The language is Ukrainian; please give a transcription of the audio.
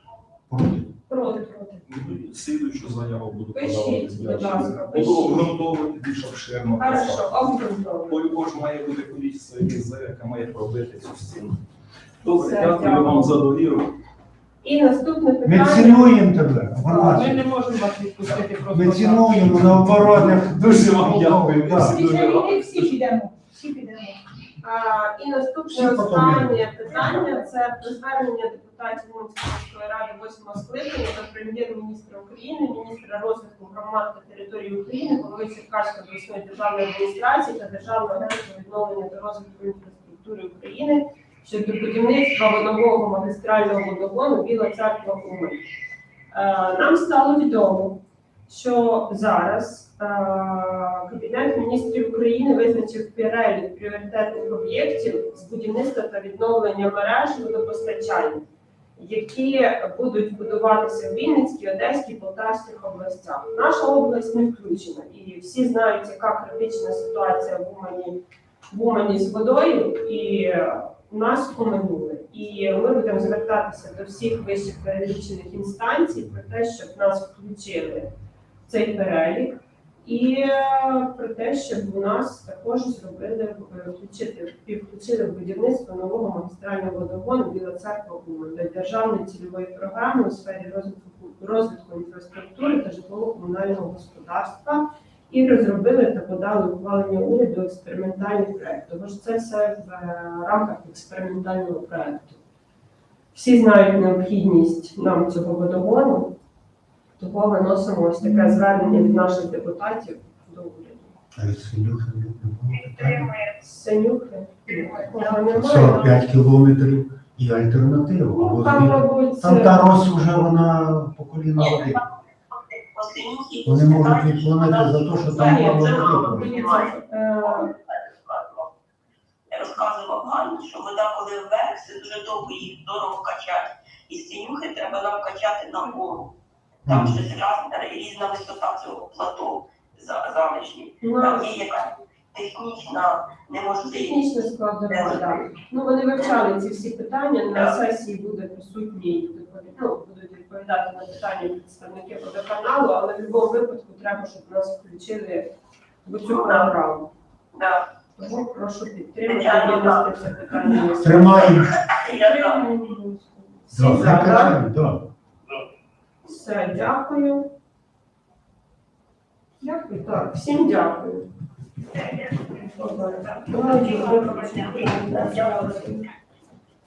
Проти. Проти, проти. Слідуючу заяву буду Пишіть, подавати. будь ласка, Буду пишіть. обґрунтовувати більш обширно. Хорошо, писати. обґрунтовано. По-любому ж має бути количество яких заяв, яке має пробити цю стіну. Добре, Все, дякую дякую. вам за довіру. І наступне Ми питання. цінуємо тебе, Ми не можемо вас відпустити просто. Ми так. цінуємо наоборот, як Дуже вам дякую. Так. Після війни. Всі підемо. І наступне останнє питання це про звернення депутатів міської ради 8 скликання до прем'єр-міністра України, міністра розвитку громад та території України, голови Черкаської обласної державної адміністрації та державного агентства відновлення та розвитку інфраструктури України щодо будівництва нового магістрального водогону Біла Церква Умань. Е, Нам стало відомо, що зараз е, Кабінет міністрів України визначив перелік пріоритетних об'єктів з будівництва та відновлення мереж водопостачання, які будуть будуватися в Вінницькій, Одеській, Полтавських областях. Наша область не включена, і всі знають, яка критична ситуація в Умані, в Умані з водою, і у нас поминули. І ми будемо звертатися до всіх вищих перелічених інстанцій про те, щоб нас включили цей перелік. І е, про те, щоб у нас також зробили е, включити включили в будівництво нового магістрального водогону Біла церква Умань для державної цільової програми у сфері розвитку розвитку інфраструктури та житлово-комунального господарства і розробили та подали ухвалення уряду експериментальний проект. Тому що це все в е, рамках експериментального проекту. Всі знають необхідність нам цього водогону, того виносимо ось таке звернення від наших депутатів до уряду. Синюхи. Такого немає. 45 кілометрів і альтернатива. Ну, Або там, мабуть, Там та рось вже вона по коліна води. Вони можуть відклонити за те, що там ні, мало це води. Дивіться, е, Я розказував Гані, що вода, коли вверх, це дуже довго їх дорого качати. І з синюхи треба нам качати нагору. Там щось раз, різна висота цього плато за- залишні. ну, Там є якась технічна неможливість. технічна складова, так. Ну, вони вивчали ці всі питання. На сесії буде присутній, ну, будуть відповідати на питання представники водоканалу, але в будь-якому випадку треба, щоб нас включили в цю програму. Да. Тому прошу підтримати це питання. Тримаємо. Я за. Всі Да, за, так? закачаємо, да. Все, дякую. Дякую, так, всім дякую.